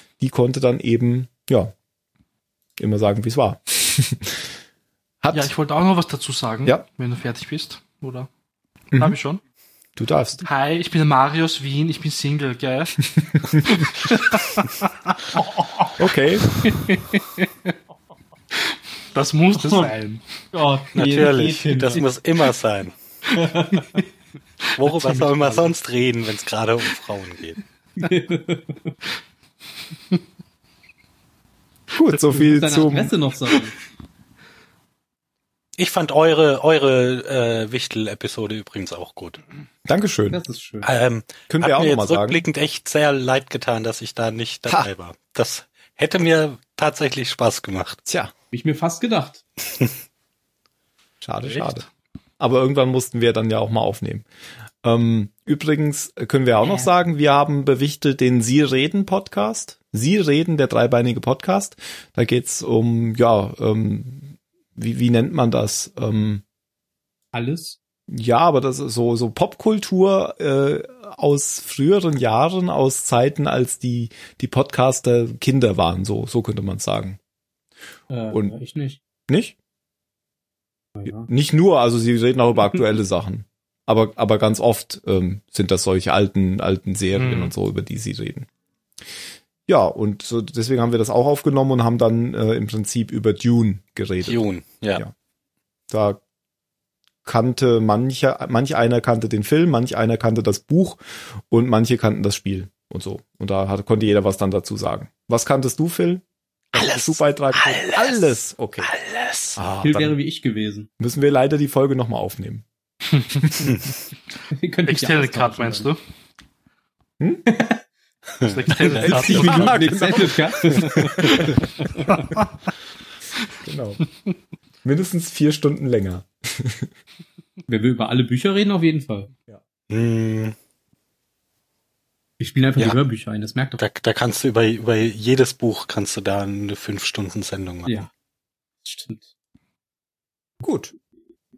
die konnte dann eben, ja, immer sagen, wie es war. Hat, Ja, ich wollte auch noch was dazu sagen, Ja. wenn du fertig bist, oder? Mhm. Hab ich schon. du darfst. Hi, ich bin der Marius Wien, ich bin Single, gell? Okay. Das muss das sein. Oh, Natürlich, das muss immer sein. Worüber soll man sonst reden, wenn es gerade um Frauen geht? Gut, so viel Deine zum. Adresse noch sagen. Ich fand eure, eure äh, Wichtel-Episode übrigens auch gut. Dankeschön. Das ist schön. Ähm, Können hat wir auch mir nochmal jetzt sagen. rückblickend echt sehr leid getan, dass ich da nicht dabei war. Das hätte mir tatsächlich Spaß gemacht. Tja, Hab ich mir fast gedacht. schade, Echt? schade. Aber irgendwann mussten wir dann ja auch mal aufnehmen. Ähm, übrigens können wir auch noch sagen, wir haben bewichtelt den Sie reden Podcast. Sie reden, der dreibeinige Podcast. Da geht's um, ja, ähm, wie, wie nennt man das? Ähm, Alles? ja, aber das ist so, so Popkultur äh, aus früheren Jahren, aus Zeiten, als die, die Podcaster Kinder waren, so, so könnte man sagen. Äh, Und- ich nicht. Nicht? Naja. Nicht nur, also sie reden auch über aktuelle Sachen. Aber, aber ganz oft ähm, sind das solche alten, alten Serien Mhm. und so, über die sie reden. Ja, und so deswegen haben wir das auch aufgenommen und haben dann äh, im Prinzip über Dune geredet. Jun, ja. Ja. Da kannte mancher, manch einer kannte den Film, manch einer kannte das Buch und manche kannten das Spiel und so. Und da hat, konnte jeder was dann dazu sagen. Was kanntest du, Phil? Was Alles. hast Du Beitrag? Alles. Alles. Okay. Alles. Ah, Phil dann- wäre wie ich gewesen. müssen wir leider die Folge nochmal aufnehmen. Ihr könnt mich ja Extended austauschen, Cut meinst du? Das liegt sehr, sehr Das stark. ist Minuten genau. Extended Cut. Genau. Mindestens vier Stunden länger. Wenn wir über alle Bücher reden, auf jeden Fall. Hm, Wir spielen einfach Ja. die Hörbücher ein, das merkt doch. da, da kannst du über, über jedes Buch kannst du da eine 5-Stunden-Sendung machen. ja. Stimmt. Gut.